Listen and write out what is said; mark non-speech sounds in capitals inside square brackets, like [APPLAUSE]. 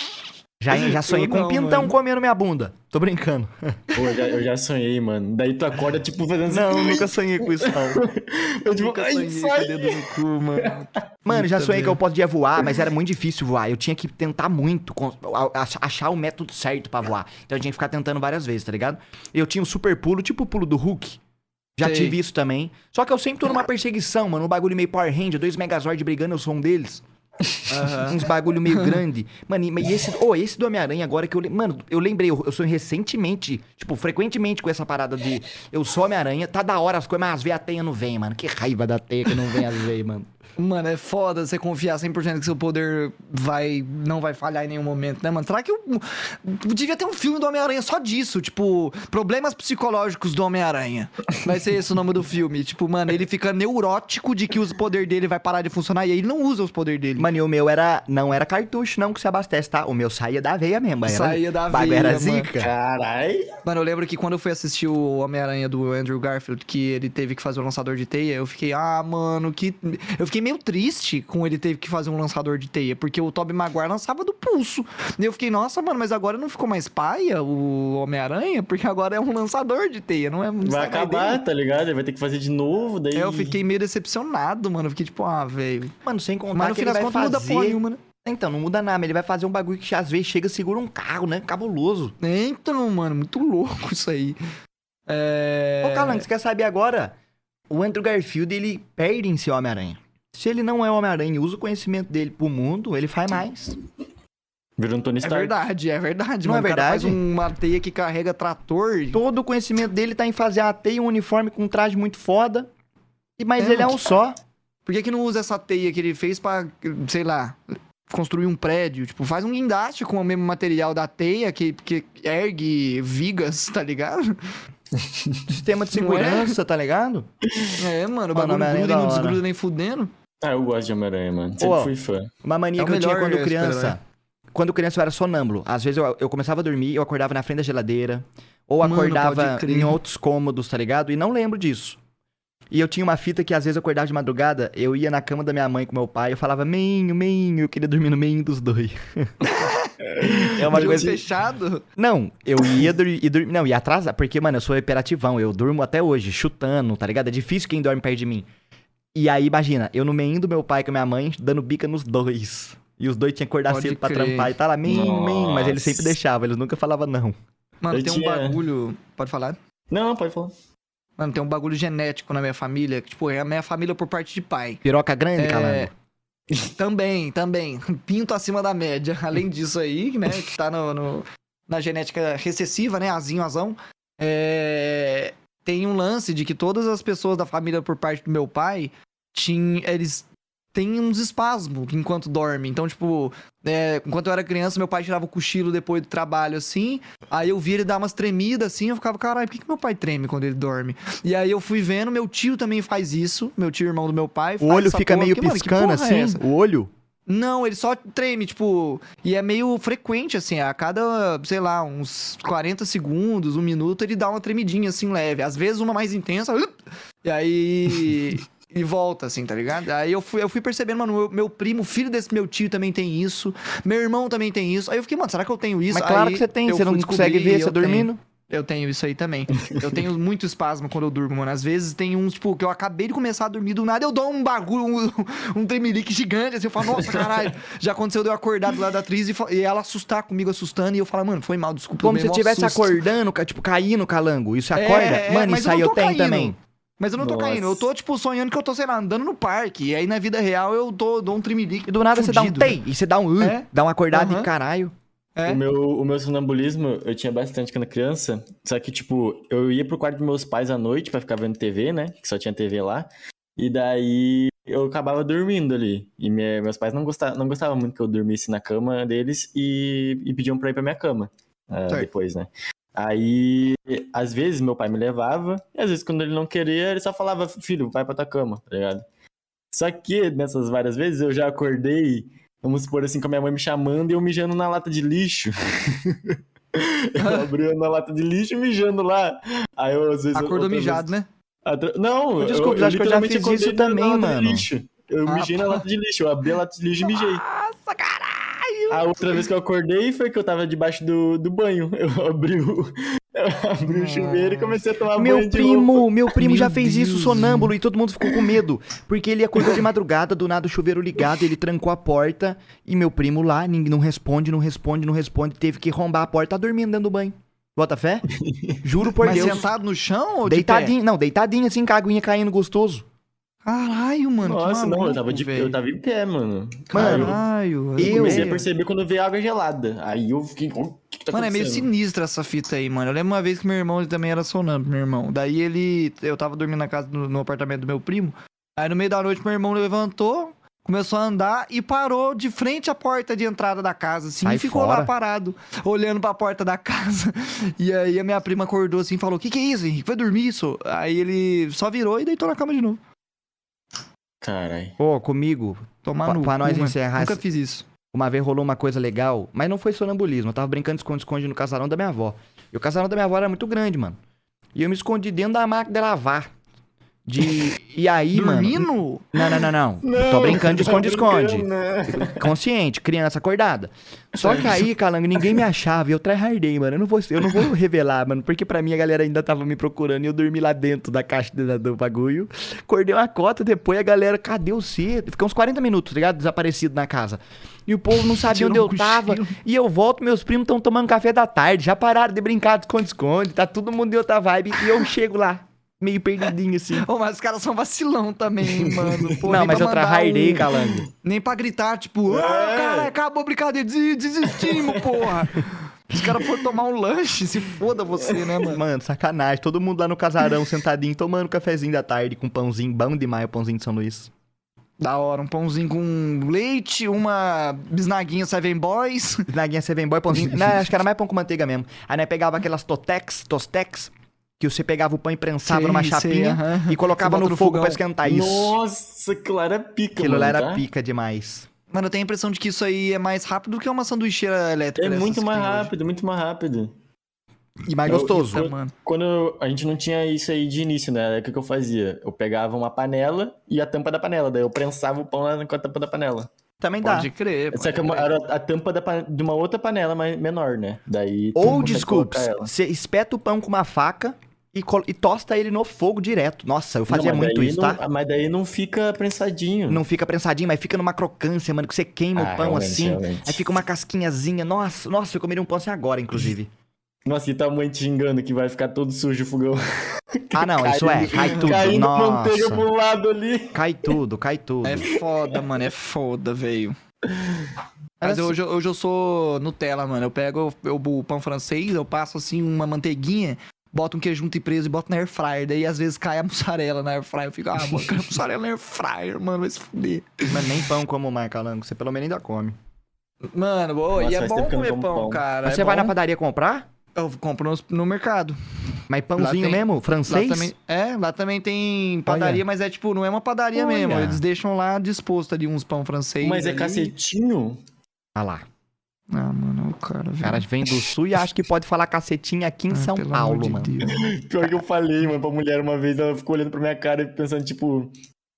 Já, já sonhei Eu com um não, pintão mano. comendo minha bunda. Tô brincando. Pô, eu já, eu já sonhei, mano. Daí tu acorda, tipo, fazendo assim. Não, nunca sonhei com isso, não. Eu, tipo, Nunca ai, sonhei com o sai. dedo no cu, mano. Mano, já Puta sonhei que eu merda. podia voar, mas era muito difícil voar. Eu tinha que tentar muito, con- a- a- achar o método certo pra voar. Então eu tinha que ficar tentando várias vezes, tá ligado? Eu tinha um super pulo, tipo o pulo do Hulk. Já Sei. tive isso também. Só que eu sempre tô numa perseguição, mano. Um bagulho meio Power Ranger, dois Megazord brigando, eu sou um deles. Uns [LAUGHS] bagulho meio grande. Mano, e e esse, oh, esse do Homem-Aranha agora que eu. le- Mano, eu lembrei, eu, eu sonho recentemente, tipo, frequentemente com essa parada de eu sou Homem-Aranha, tá da hora as coisas, mas às vezes a teia não vem, mano. Que raiva da teia que não vem às vezes, mano. Mano, é foda você confiar 100% que seu poder vai, não vai falhar em nenhum momento, né, mano? Será que eu, devia ter um filme do Homem-Aranha só disso? Tipo, problemas psicológicos do Homem-Aranha. Vai ser esse o nome do filme. Tipo, mano, ele fica neurótico de que o poder dele vai parar de funcionar e aí ele não usa os poderes dele. Mano, e o meu era. Não era cartucho, não, que se abastece, tá? O meu saía da veia mesmo, era. um Saía da bagulho veia, era mano. É. zica. Carai. Mano, eu lembro que quando eu fui assistir o Homem-Aranha do Andrew Garfield, que ele teve que fazer o lançador de teia, eu fiquei, ah, mano, que. Eu fiquei meio triste com ele teve que fazer um lançador de teia, porque o Tobey Maguire lançava do pulso. E eu fiquei, nossa, mano, mas agora não ficou mais paia o Homem-Aranha, porque agora é um lançador de teia, não é não Vai sai mais acabar, dele. tá ligado? Ele vai ter que fazer de novo, daí. É, eu fiquei meio decepcionado, mano. Eu fiquei tipo, ah, velho. Mano, sem contar Mas no tá que fim ele das vai contas fazer... não muda porra nenhuma, né? Então, não muda nada, mas ele vai fazer um bagulho que às vezes chega e segura um carro, né? Cabuloso. Então, mano, muito louco isso aí. É. Ô, Calango, você quer saber agora? O Andrew Garfield, ele perde em ser Homem-Aranha. Se ele não é Homem-Aranha e usa o conhecimento dele pro mundo, ele faz mais. Virou um Tony É Stark. verdade, é verdade. Não mano. é O cara faz verdade? uma teia que carrega trator. e- Todo o conhecimento dele tá em fazer a teia, um uniforme com um traje muito foda. E- Mas É, ele é um só. Por que, que não usa essa teia que ele fez pra, sei lá, construir um prédio? Tipo, faz um guindaste com o mesmo material da teia que, que ergue vigas, tá ligado? Sistema de Não é? segurança, tá ligado? É, mano, o bagulho Mano, mas é gruda e da não hora. desgruda nem fudendo. Ah, eu gosto de Homem-Aranha, mano. Sempre Ó. fui fã. Uma mania É o que eu tinha melhor né? quando criança. super-herói. Quando criança eu era sonâmbulo. Às vezes eu, eu começava a dormir, eu acordava na frente da geladeira. Ou Mano, acordava pode crer. em outros cômodos, tá ligado? E não lembro disso. E eu tinha uma fita que às vezes eu acordava de madrugada, eu ia na cama da minha mãe com meu pai, eu falava meinho, meinho, eu queria dormir no meinho dos dois. [LAUGHS] é uma Olho coisa. fechado. Não, eu ia [LAUGHS] dormir. não, ia atrasar, porque, mano, eu sou hiperativão, eu durmo até hoje, chutando, tá ligado? É difícil quem dorme perto de mim. E aí, imagina, eu no meinho do meu pai com a minha mãe, dando bica nos dois. E os dois tinham que acordar Pode cedo pra crer. trampar. E tá lá, meinho, meinho, mas eles sempre Nossa. deixavam, eles nunca falavam não. Mano, Eu tem um tinha- bagulho. Pode falar? Não, pode falar. Mano, tem um bagulho genético na minha família. Que, tipo, é a minha família por parte de pai. Piroca grande, É, calango. Também, também. Pinto acima da média. [LAUGHS] Além disso aí, né? Que tá no, no- na genética recessiva, né? Azinho, azão. É, tem um lance de que todas as pessoas da família por parte do meu pai, tinham, eles têm uns espasmos enquanto dormem. Então, tipo, é, enquanto eu era criança, meu pai tirava o cochilo depois do trabalho, assim. Aí eu via ele dar umas tremidas, assim. Eu ficava, caralho, por que, que meu pai treme quando ele dorme? E aí eu fui vendo, meu tio também faz isso. Meu tio, irmão do meu pai. O faz olho essa fica porra. meio Porque, mano, que piscando porra é assim, essa? o olho. Não, ele só treme, tipo. E é meio frequente, assim. A cada, sei lá, uns 40 segundos, um minuto, ele dá uma tremidinha, assim, leve. Às vezes uma mais intensa. up, E [LAUGHS] aí. E volta, assim, tá ligado? Aí eu fui, eu fui percebendo, mano, meu, meu primo, filho desse meu tio também tem isso. Meu irmão também tem isso. Aí eu fiquei, mano, será que eu tenho isso? mas claro Aí que você tem, eu você não fui consegue descobrir ver e você eu tenho. dormindo. Eu tenho isso aí também. Eu [LAUGHS] tenho muito espasmo quando eu durmo, mano. Às vezes tem uns, tipo, que eu acabei de começar a dormir do nada, eu dou um bagulho, um, um tremelique gigante, assim, eu falo, nossa, caralho. Já aconteceu de eu acordar do lado da atriz e, fa- e ela assustar comigo, assustando, e eu falo, mano, foi mal, desculpa. eu Como dei se mó estivesse susto. acordando, ca- tipo, caindo calango. Isso É, acorda? é, Mano, mas isso eu aí não eu tô tenho caindo. também. Mas eu não tô Nossa. caindo, eu tô, tipo, sonhando que eu tô, sei lá, andando no parque. E aí, na vida real, eu tô, dou um tremelique. E do nada você dá um Fudido, né? tei, e você dá um uh, É. dá uma acordada Aham. e caralho. É. O, meu, o meu sonambulismo eu tinha bastante quando criança. Só que, tipo, eu ia pro quarto dos meus pais à noite pra ficar vendo TV, né? Que só tinha TV lá. E daí eu acabava dormindo ali. E minha- meus pais não gostavam, não gostavam muito que eu dormisse na cama deles e, e pediam pra ir pra minha cama ah, Certo. depois, né? Aí, às vezes, meu pai me levava, e às vezes, quando ele não queria, ele só falava, filho, vai pra tua cama, tá ligado? Só que nessas várias vezes eu já acordei, vamos supor assim, com a minha mãe me chamando e eu mijando na lata de lixo. [LAUGHS] eu abrindo a lata de lixo e mijando lá. Aí eu, às vezes. eu- Acordou outra vez- mijado, né? Atra- Não, eu, Desculpa, acho que eu já literalmente fiz acordei isso mijando na também, lata de mano. lixo. Eu Ah, mijei na pá. lata de lixo, eu abri a lata de lixo e mijei. Nossa, caralho! A outra vez que eu acordei foi que eu tava debaixo do, do banho. [LAUGHS] Eu abri o, eu abri o chuveiro e comecei a tomar Meu banho de novo. primo, meu primo Meu já fez isso, Deus. sonâmbulo, e todo mundo ficou com medo. Porque ele acordou de madrugada, do nada o chuveiro ligado, ele trancou a porta, e meu primo lá, ninguém não responde, não responde, não responde, teve que arrombar a porta, tá dormindo dentro do banho. Bota fé? Juro por Mas Deus. sentado no chão ou de pé? Deitadinho, não, deitadinho assim, com a aguinha caindo gostoso. Caralho, mano. Nossa, que maluco, não, eu tava, de, eu velho. tava em pé, mano. Aí eu- Caralho, Eu Eu- comecei a velho. perceber quando eu vi água gelada. Aí eu fiquei. "Oh, O que, que tá Mano, é meio acontecendo?" sinistra essa fita aí, mano. Eu lembro uma vez que meu irmão ele também era sonâmbulo, meu irmão. Daí ele. Eu tava dormindo na casa, do- no apartamento do meu primo. Aí no meio da noite, meu irmão levantou, começou a andar e parou de frente à porta de entrada da casa, assim, Sai e ficou fora. lá parado, olhando pra porta da casa. [LAUGHS] E aí a minha prima acordou assim e falou: Que que é isso, Henrique? Foi dormir isso? Aí ele só virou e deitou na cama de novo. Carai. Ô, comigo, Tomar Pra- no. pra cu, nós mano. encerrar Nunca esse- fiz isso. Uma vez rolou uma coisa legal, mas não foi sonambulismo. Eu tava brincando de esconde-esconde no casarão da minha avó. E o casarão da minha avó era muito grande, mano. E eu me escondi dentro da máquina de lavar. De. E aí, mano. Dormindo? Não, não, não, não. Tô brincando de Tá esconde-esconde. né? né? Consciente, criança acordada. Só que aí, calango, ninguém me achava. e Eu tryhardei, mano. Eu não, vou, eu não vou revelar, mano. Porque pra mim a galera ainda tava me procurando e eu dormi lá dentro da caixa do, do bagulho. Acordei uma cota, depois a galera, cadê você? Ficou uns 40 minutos, tá ligado? Desaparecido na casa. E o povo não sabia Tirou onde eu um cochilo. tava. E eu volto, meus primos estão tomando café da tarde. Já pararam de brincar de esconde-esconde. Tá todo mundo em outra vibe. E eu chego lá, meio perdidinho assim. Ô, mas os caras são vacilão também, [LAUGHS] hein, mano. Pô, não, nem mas pra eu mandar tryhardei, um- calango. Nem pra gritar, tipo, ah, É. cara, acabou a brincadeira, des- desistimos, porra. Os caras foram tomar um lanche, se foda você, né, mano? Mano, sacanagem. Todo mundo lá no casarão, sentadinho, tomando um cafezinho da tarde com pãozinho bom demais, o pãozinho de São Luís. Da hora, um pãozinho com leite, uma bisnaguinha Seven Boys. Naguinha Seven Boy, pãozinho. Não, acho que era mais pão com manteiga mesmo. Aí nós pegava aquelas totex, tostex, que você pegava o pão e prensava Sei, numa sei, chapinha aham. e colocava Você no, bota no fogo fogão. pra esquentar isso. Nossa, aquilo lá era pica, Aquilo mano. lá era tá? pica demais. Mano, eu tenho a impressão de que isso aí é mais rápido do que uma sanduicheira elétrica. É dessas muito que mais tem hoje. rápido, muito mais rápido. E mais Eu- gostoso. Tá, mano. Quando eu- a gente não tinha isso aí de início, né? O que, que eu fazia? Eu pegava uma panela e a tampa da panela. Daí eu prensava o pão lá com a tampa da panela. Também dá. Pode crer. Só pode que é crer. era a tampa da pa- de uma outra panela mas menor, né? Daí. tu Ou, consegue desculpas, colocar ela. você espeta o pão com uma faca e, col- e tosta ele no fogo direto. Nossa, eu fazia Não, mas muito daí isso, não- tá? Mas daí não fica prensadinho. Não fica prensadinho, mas fica numa crocância, mano, que você queima Ah, o pão realmente, assim. realmente. Aí fica uma casquinhazinha. Nossa, nossa, eu comeria um pão assim agora, inclusive. Nossa, e tua mãe te engana que vai ficar todo sujo o fogão. Ah, não, isso é. Cai tudo. [LAUGHS] Caindo manteiga Nossa. pro lado ali. Cai tudo, cai tudo. É foda, mano, é foda, velho. Mas Era hoje, eu- hoje eu sou Nutella, mano. Eu pego eu, o pão francês, eu passo assim uma manteiguinha, boto um queijo muito preso e boto na air fryer. Daí às vezes cai a mussarela na air fryer. Eu fico, ah, mano, cai a mussarela na air fryer, mano, vai se fuder. Mas é nem pão como mais, Calango. Você pelo menos ainda come. Mano, ô, Nossa, e é faz bom tempo que eu não comer pão, como pão. cara. Mas é você vai bom. na padaria comprar? Eu compro no, no mercado. Mas pãozinho tem- mesmo? Francês? Lá também, é, lá também tem padaria, mas é tipo, não é uma padaria Olha. mesmo. Eles deixam lá disposto ali uns pão francês. Mas é ali. cacetinho? Ah lá. Ah, mano, o cara, velho. O cara vem do sul e acha que pode falar cacetinha aqui em Ah, São pelo Paulo, amor de mano. Deus. Pior que eu falei, mano, pra mulher uma vez, ela ficou olhando pra minha cara e pensando, tipo,